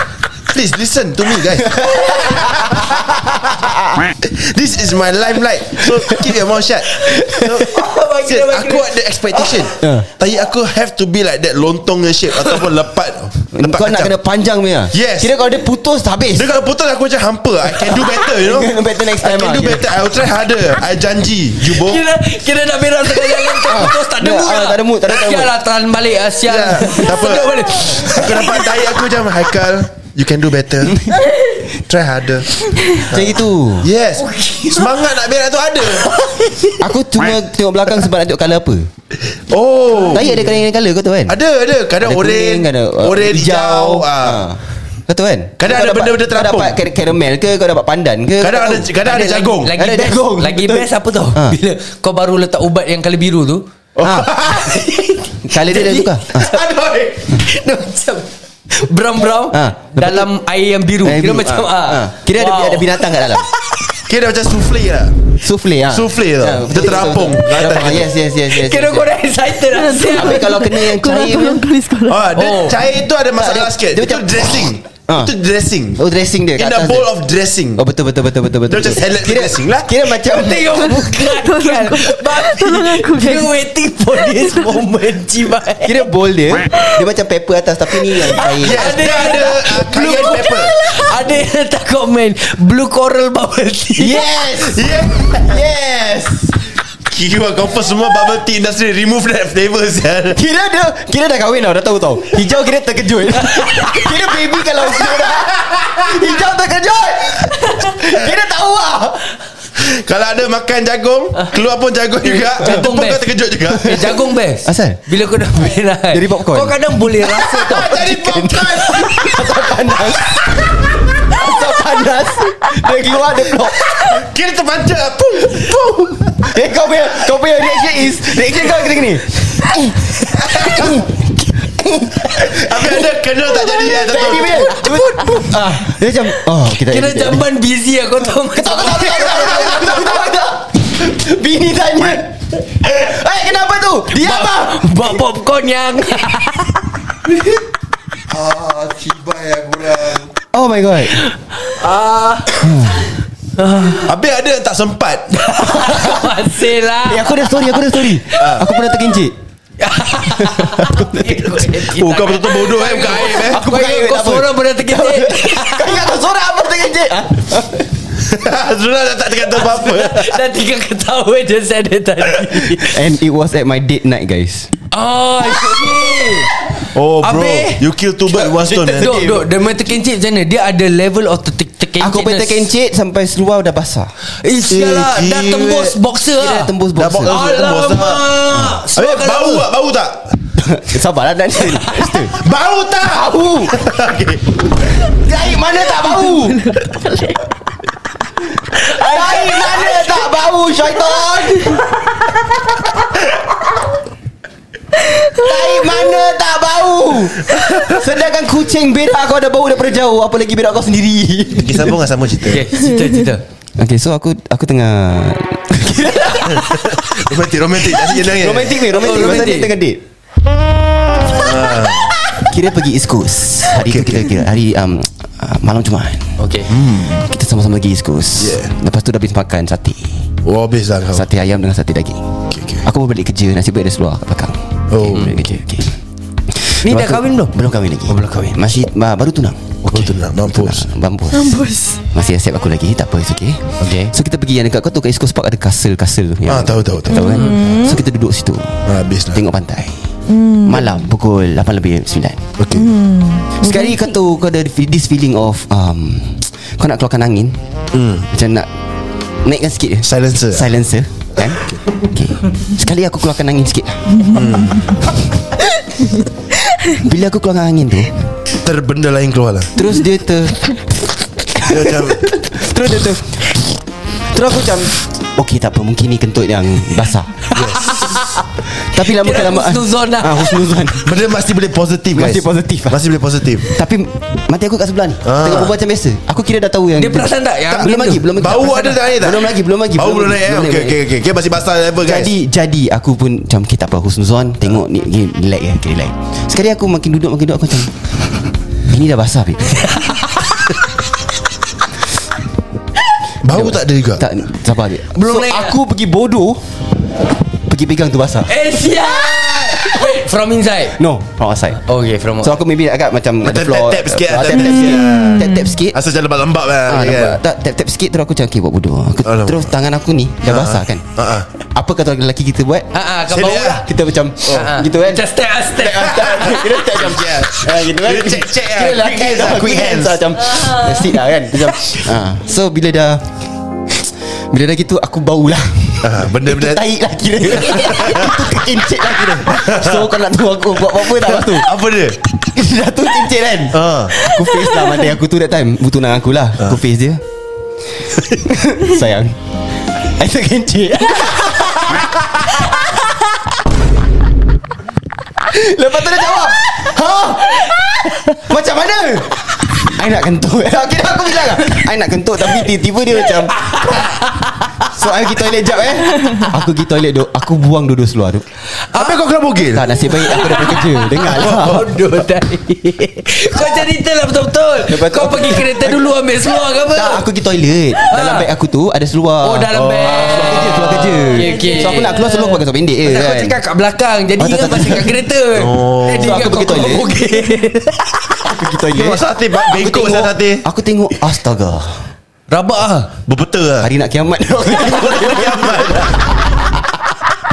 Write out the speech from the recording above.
Please listen to me guys This is my limelight So keep your mouth shut so, Makin- Sis, makin- Aku ada expectation Ah. Tapi aku have to be like that Lontong punya shape Ataupun lepat Lepat Kau nak kacang. kena panjang punya Yes. Kira kau ada putus habis Dia kalau putus aku macam hampa I can do better you know You can do better next I time can lah. do better I will try harder I janji You both Kira Kira nak berak Sekarang Kau putus tak ada Ah, mood lah tak ada mood, tak ada- tak ada mood. Sial lah tahan balik ah, Sial Ya, tak apa. Sedut balik Aku dapat diet aku macam Haikal You can do better Try harder Macam itu Yes Semangat nak berak tu ada Aku cuma tengok belakang Sebab nak tengok colour apa Oh Tapi ada kadang-kadang colour kau tahu kan Ada ada Kadang oren kuning, uh, Oren hijau Ah. ah. Kau tahu kan Kadang Kau ada dapat- benda-benda Kau terapung. dapat kar- caramel ke Kau dapat pandan ke Kadang Kau ada tahu. Kadang ada lagi- jagung Lagi, Ada best jagung, Lagi betul. best apa tau Ah. Bila kau baru letak ubat Yang kali biru tu Ah. Colour dia dah tukar Ah. Aduh eh. Dia macam Brown-brown Ah, lepas Dalam air yang biru Air Kira biru, macam ah, ah. ah. Kira ada Wow. ada binatang kat dalam Kira macam souffle lah Souffle ah. Souffle tau. Ah, Dia terapung. Terapung. Ah, Yes yes yes yes. Kira yes, kau yes. dah excited lah sial. Habis kalau kena yang Korang cair korang tulis korang Oh, dia Oh. cair tu ada masalah dia- sikit dia Itu macam- dressing Ah. Itu dressing Oh dressing dia In kat the atas bowl dia. of dressing Oh betul betul betul betul betul. Dia macam salad dressing lah. Kira macam Tengok muka Akal Babi Tolong aku, Dia guys. waiting for this moment Cibai Kira bowl dia Dia macam paper atas Tapi ni yang cair Yes Dia ada ah, Cayenne pepper Ada yang letak komen Blue coral bubble tea Yes Yeah Yes Kira kau pun semua bubble tea industry Remove that flavour sial Kira dia Kira dah kahwin tau Dah tahu tau Hijau kira terkejut Kira baby kalau kira dah Hijau terkejut Kira tahu lah Kalau ada makan jagung Keluar pun jagung juga Itu Jagung pun kau best. terkejut juga Eh, jagung best Asal? Bila kau dah berat Jadi popcorn. Kau kadang boleh rasa tau Jadi popcorn Asal panas Asal panas Dia keluar dia blok Kira terpanca Pum Eh kau punya Kau punya reaction is Reaction kau kena gini Habis ada kena tak jadi eh, Tak ni Tentu punya Ah, Dia macam Oh kita Kira jamban busy lah Kau tahu Kau macam tak tahu, kau tak tahu, kau tak tahu, kau tak tahu. Bini tanya Eh kenapa tu Diam lah Buat popcorn yang Ah Cibai aku orang Oh my god Habis ada yang tak sempat Masih lah Eh aku ada story Aku ada story Aku pernah terkincit Oh kau betul-betul bodoh eh Bukan aib eh Aku Kau bukan ingat aib, kau tak apa. seorang pernah terkejut Kau ingat kau sorak apa terkincit Zura dah tak terkata apa-apa Dan tiga ketawa je saya ada tadi And it was at my date night guys Oh okay. Oh bro Habis? You kill two birds with one stone eh. Dok, dok, dia main terkencit macam mana? Dia ada level of ter- terkencit. Aku pernah terkincit Sampai seluar dah basah Eh, sial lah. Eh, Dah gila. tembus boxer Kira lah. dah tembus Dah boxer boxer. tembus lah. Alamak. Habis Eh, bau tak Bau tak Sabarlah dan Still Bau tak Bau Okay Gaib mana tak bau Gaib mana tak bau syaitan Gaib mana tak bau Sedangkan kucing berak kau dah bau daripada jauh Apa lagi berak kau sendiri Kita sambung dengan sama cerita Okay, cerita-cerita. Okay so aku aku tengah Romantik Romantik Tak sikit nangis Romantik ni Oh, Romantik Ah. Masa romantic. dia tengah date Kira pergi East Coast Hari Okay, tu kita okay. kira Hari um, uh, Malam Jumaat Okay. Kita sama-sama pergi East Coast Yeah. Lepas tu dah habis makan sate Oh habis lah kau Sate ayam dengan sate daging Okay, okay. Aku baru balik kerja Nasib baik ada seluar kat belakang Oh. okay, Balik kerja okay. Ni dah Lepas tu- kahwin belum? Belum kahwin lagi Oh, belum kahwin. Masih ba, baru tunang Baru tunang, mampus. Mampus Mampus. Masih accept aku lagi Tak apa it's okay Okay. So kita pergi yang dekat Kau tahu kat East Coast Park Ada castle-castle tu yang- Ah tahu tahu tahu Tahu kan So kita duduk situ Ah, Habis lah Tengok pantai Malam pukul 8 lebih 9 Okay Sekali kau tu Kau ada fe- this feeling of um, Kau nak keluarkan angin Hmm. Macam nak Naikkan sikit je Silencer. Silencer Kan okay. Sekali aku keluarkan angin sikit Bila aku keluarkan angin tu Terbenda lain keluar lah Terus dia ter Dia macam Terus dia ter Terus aku macam Okay tak apa Mungkin ni kentut yang basah Yes Tapi lama Kira kelamaan husnuzon lah. ah, Husnuzon Benda masih boleh positif guys Masih positif lah. Masih boleh positif Tapi mati aku kat sebelah ni Ah. Tengok berbual macam biasa Aku kira dah tahu yang Dia perasan tak yang Belum benda lagi tu? belum lagi Bau Tak ada perasan tak ni tak? Belum lagi belum lagi Bau belum naik eh? Okay okay okay Okay masih basah level guys Jadi jadi aku pun macam okay, tak apa husnuzon tengok ni ni relax ya, okay, relax. Sekali aku makin duduk makin duduk aku macam ini dah basah babe. Bau tak ada juga tak sabar babe. Belum so, naik. aku pergi bodoh pergi pegang tu basah. Eh siap Wait From inside No, from outside. Okay from So aku maybe agak macam Macam ada floor, tap-tap sikit lah, ah, Tap tap-tap tap sikit sikit. Tap tap sikit Asal jalan lembab kan Ah, kan? nampak tak tap tap sikit terus aku macam okay buat bodoh. Aku Alamak. terus tangan aku ni dah basah kan. Ah, ah. Apa kata lelaki kita buat? Ah, ah, kau Selit bau lah. lah Kita macam Ah, Oh. ah. gitu kan. Macam step ah, step Kita tak macam Ah, gitu kan. Dia check-check lah. Kira lelaki Quick hands dah lah, quick hands lah, macam that's it lah kan. Macam ah. So bila dah bila dah gitu aku bau lah Ah, Benda-benda Itu tahi lah kira Itu kekincit lah kira So kau nak tahu aku buat apa-apa tak lepas tu Apa dia Dah tu kincit kan Ah. Aku face lah Mata aku tu that time Butuh nang aku lah Aku face dia Sayang I terkencit Lepas tu dia jawab Ha? Macam mana? I nak kentut Okay dah aku bilang lah I nak kentut Tapi tiba-tiba dia macam So I pergi toilet jap eh Aku pergi toilet duk Aku buang duduk seluar duk Apa kau kena bogil Tak nasib baik aku dah bekerja Dengar lah Bodoh tadi Kau cerita lah betul-betul Lepas tu- Kau pergi kereta dulu ambil seluar ke apa Tak aku pergi toilet Dalam Ah. beg aku tu Ada seluar Ah. Oh dalam beg Seluar kerja Seluar kerja Okey, okey. So aku nak keluar Seluar aku pakai seluar pendek je Pasal kan kau cakap kat belakang Jadi Oh, tak, ingat tak, pasal tak. kat kereta Oh. Jadi So, ingat aku kau pergi kau toilet. bogel. Aku pergi toilet Tengok sate, bak- Aku bengkok tengok- pasal sate. Aku tengok Astaga Rabak ah. Berpeta lah Hari nak kiamat